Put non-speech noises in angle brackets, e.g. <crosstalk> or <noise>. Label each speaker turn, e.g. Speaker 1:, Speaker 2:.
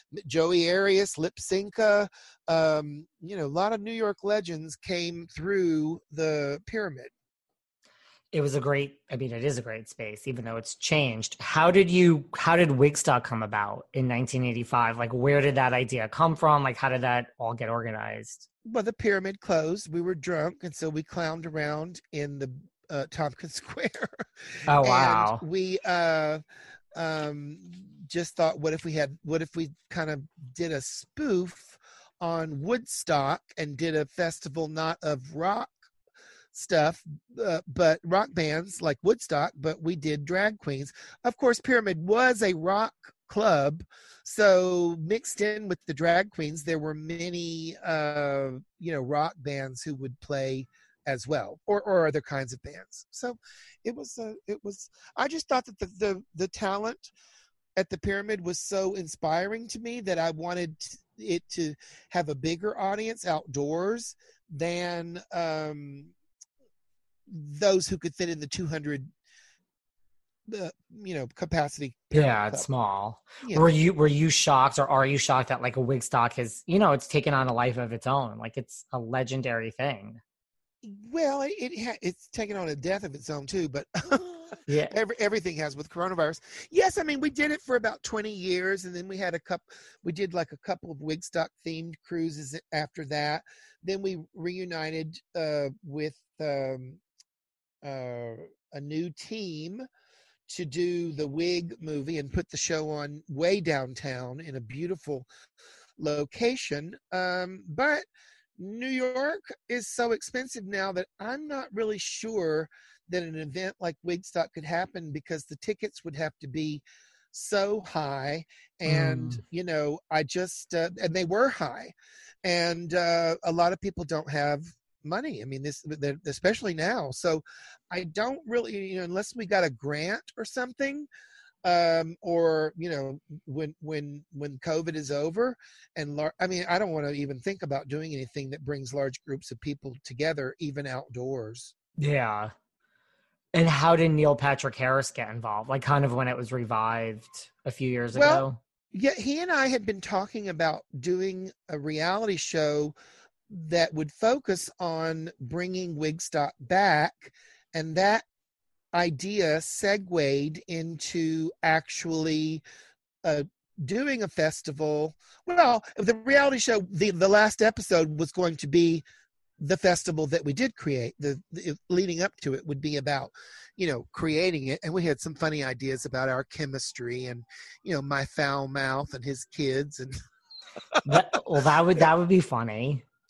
Speaker 1: Joey Arias, Lypsinka, um, you know, a lot of New York legends came through the pyramid.
Speaker 2: It was a great i mean it is a great space even though it's changed. How did you how did wigstock come about in 1985 like where did that idea come from? Like how did that all get organized?
Speaker 1: Well the pyramid closed. We were drunk and so we clowned around in the uh, tompkins <laughs> square.
Speaker 2: Oh wow.
Speaker 1: and we uh um just thought what if we had what if we kind of did a spoof on woodstock and did a festival not of rock stuff, uh, but rock bands like Woodstock, but we did drag queens. Of course, Pyramid was a rock club, so mixed in with the drag queens, there were many, uh, you know, rock bands who would play as well, or or other kinds of bands. So it was, uh, it was. I just thought that the the, the talent at the pyramid was so inspiring to me that I wanted it to have a bigger audience outdoors than um, those who could fit in the 200 uh, you know capacity
Speaker 2: yeah it's small. Were you were you shocked or are you shocked that like a wigstock has you know it's taken on a life of its own? Like it's a legendary thing.
Speaker 1: Well it, it it's taken on a death of its own too but <laughs> yeah. every, everything has with coronavirus. Yes i mean we did it for about 20 years and then we had a couple we did like a couple of wigstock themed cruises after that. Then we reunited uh, with um, uh, a new team to do the Wig movie and put the show on way downtown in a beautiful location. Um, but New York is so expensive now that I'm not really sure that an event like Wigstock could happen because the tickets would have to be so high and mm. you know i just uh, and they were high and uh, a lot of people don't have money. I mean, this especially now. So I don't really, you know, unless we got a grant or something, um, or you know, when when when COVID is over, and lar- I mean, I don't want to even think about doing anything that brings large groups of people together, even outdoors.
Speaker 2: Yeah. And how did Neil Patrick Harris get involved? Like, kind of when it was revived a few years
Speaker 1: well,
Speaker 2: ago.
Speaker 1: Yeah, he and I had been talking about doing a reality show that would focus on bringing Wigstock back, and that idea segued into actually uh, doing a festival. Well, the reality show, the the last episode was going to be the festival that we did create. The, the leading up to it would be about you know creating it and we had some funny ideas about our chemistry and you know my foul mouth and his kids and
Speaker 2: well that would that would be funny